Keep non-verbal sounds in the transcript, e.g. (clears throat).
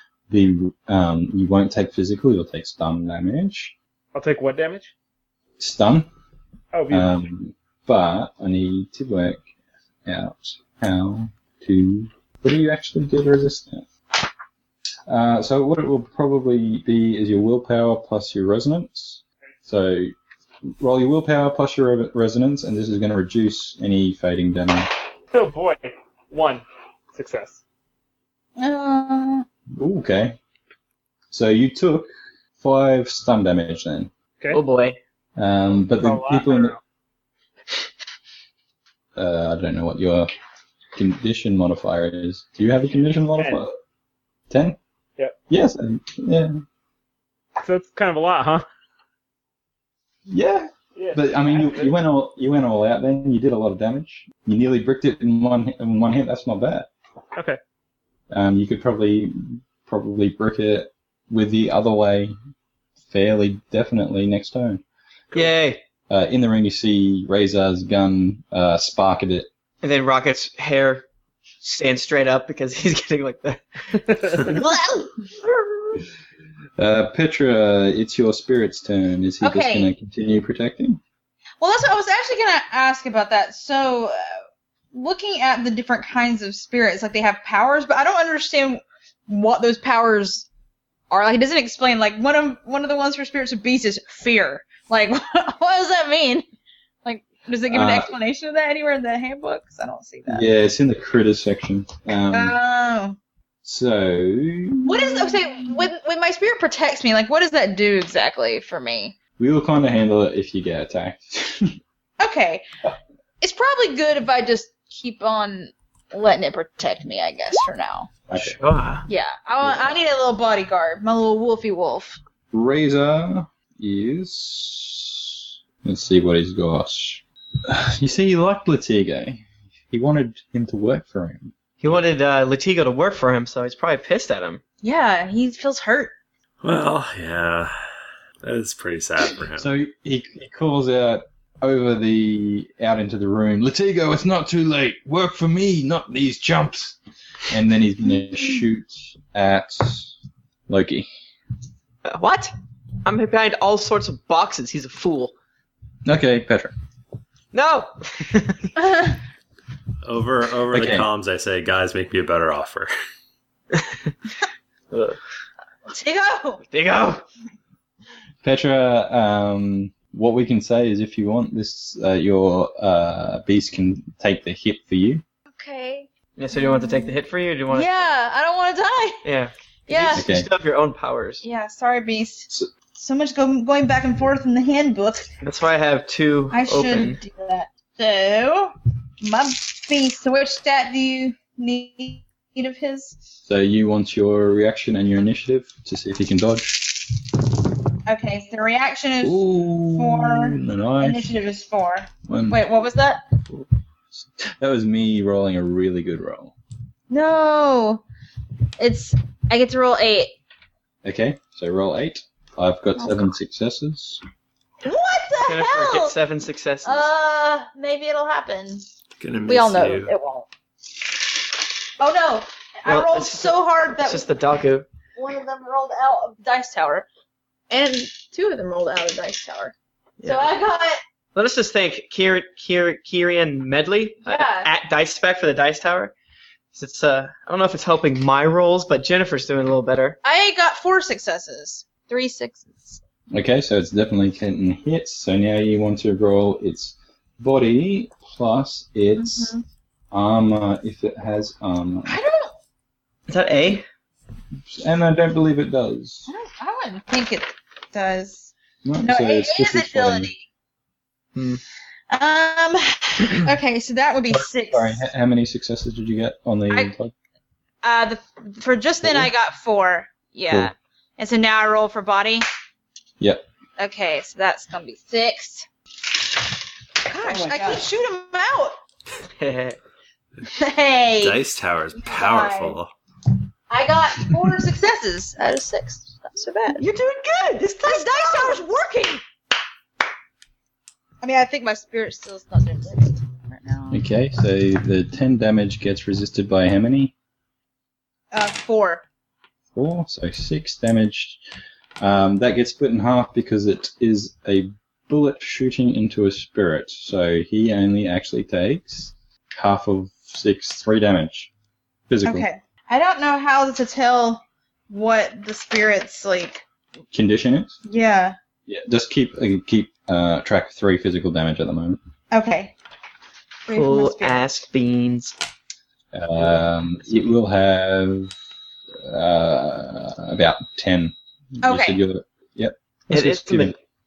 the um, you won't take physical. You'll take stun damage. I'll take what damage? Stun. Oh, beautiful. Um, but I need to work out how to. What do you actually did resist now? Uh, so what it will probably be is your willpower plus your resonance. So roll your willpower plus your re- resonance, and this is going to reduce any fading damage. oh boy, one success. Uh, Ooh, okay. So you took five stun damage then. Okay. oh boy. Um, but the Oh, I people in don't the, uh, I don't know what your condition modifier is. Do you have a condition modifier? Ten. Yep. Yes. um, Yeah. know. So that's kind of a lot, huh? Yeah. Yeah. But I mean, you, you went all you went all out. Then you did a lot of damage. You nearly bricked it in one in one hit. That's not bad. Okay. Um, you could probably probably brick it with the other way fairly definitely next turn. Yay. Uh, in the ring, you see Razor's gun uh, spark a bit. And then Rocket's hair stands straight up because he's (laughs) getting like that. Uh, Petra, it's your spirit's turn. Is he just Okay. going to continue protecting? Well, that's what I was actually going to ask about that. So, uh, looking at the different kinds of spirits, like they have powers, but I don't understand what those powers are. Like, it doesn't explain. Like, one of one of the ones for spirits of beasts is fear. Like, (laughs) what does that mean? Like, does it give an Uh, explanation of that anywhere in the handbook? 'Cause I don't see that. Yeah, it's in the critters section. Um, Oh. so What is okay? When when my spirit protects me, like what does that do exactly for me? we will kind of handle it if you (laughs) get attacked. Okay, it's probably good if I just keep on letting it protect me. I guess for now. okay. Sure. Yeah, I want, I need a little bodyguard, my little wolfy wolf. Razor is. Let's see what he's got. (sighs) You see, he liked Latigo. He wanted him to work for him. He wanted uh, Latigo to work for him, so he's probably pissed at him. Yeah, he feels (laughs) hurt. Well, yeah. That is pretty sad for him. So he, he calls out over the out into the room. Latigo, it's not too late. Work for me, not these chumps. And then he's gonna shoot at Loki. Uh, what? I'm behind all sorts of boxes. He's a fool. Okay, Petra. No. over over the Okay. comms, I say, guys, make me a better offer. Tigo, Latigo. Petra, um, what we can say is if you want this, uh, your uh, beast can take the hit for you. okay. Yeah. So do you want to take the hit for you? Or do you want? Yeah, I don't want to die. To... Yeah. Yeah, You still have your own powers. yeah. Sorry, beast. So- So much go- going back and forth in the handbook. That's why I have two I open. shouldn't do that. So, my beast. So, which stat do you need of his? So you want your reaction and your initiative to see if you can dodge. Okay, so the reaction is Ooh, Four. nice. initiative is four. One. Wait, what was that? That was me rolling a really good roll. No, it's I get to roll eight. Okay, so roll eight. I've got Oh, seven successes. What the Jennifer hell? get seven successes. uh, maybe it'll happen. (laughs) Gonna miss We all know you. it won't. Oh no! Well, I rolled it's just so hard that it's just the Daku. one of them rolled out of the dice tower, and two of them rolled out of the dice tower. So Yeah. I got Let us just thank Kir- Kir- Kirian Medley uh, Yeah. at Dice Spec for the Dice Tower. So It's uh, I don't know if it's helping my rolls, but Jennifer's doing a little better. I got four successes. Three sixes. Okay, so it's definitely getting hit. So now you want to roll its body plus its Mhm. armor if it has armor, I don't, Is that (laughs) A? and I don't believe it does. I don't. I wouldn't think it does. No, No, so it it's is just its body. agility. Hmm. (clears throat) Um. Okay, so that would be six. Sorry, h- how many successes did you get on the? I- Uh, the, for just then I got four. Yeah. Cool. And so now I roll for body. Yep. Okay, so that's gonna be six. Oh Gosh, I can shoot him out. Hey, Dice Tower is powerful. I got four successes out of six. Not so bad. You're doing good. This This dice tower's working! I mean, I think my spirit still is not doing good right now. Okay, so the ten damage gets resisted by how many? Uh, four. four, so six damage. Um, that gets split in half because it is a bullet shooting into a spirit, so he only actually takes half of six, three damage. Physical Okay. I don't know how to tell what the spirit's like. condition is. Yeah. Yeah, just keep uh, keep uh, track of three physical damage at the moment. Okay. Three for my Cool spirit. ass beans. Um, it will have uh, about ten. You Okay. said you're- Yep. It is Give it-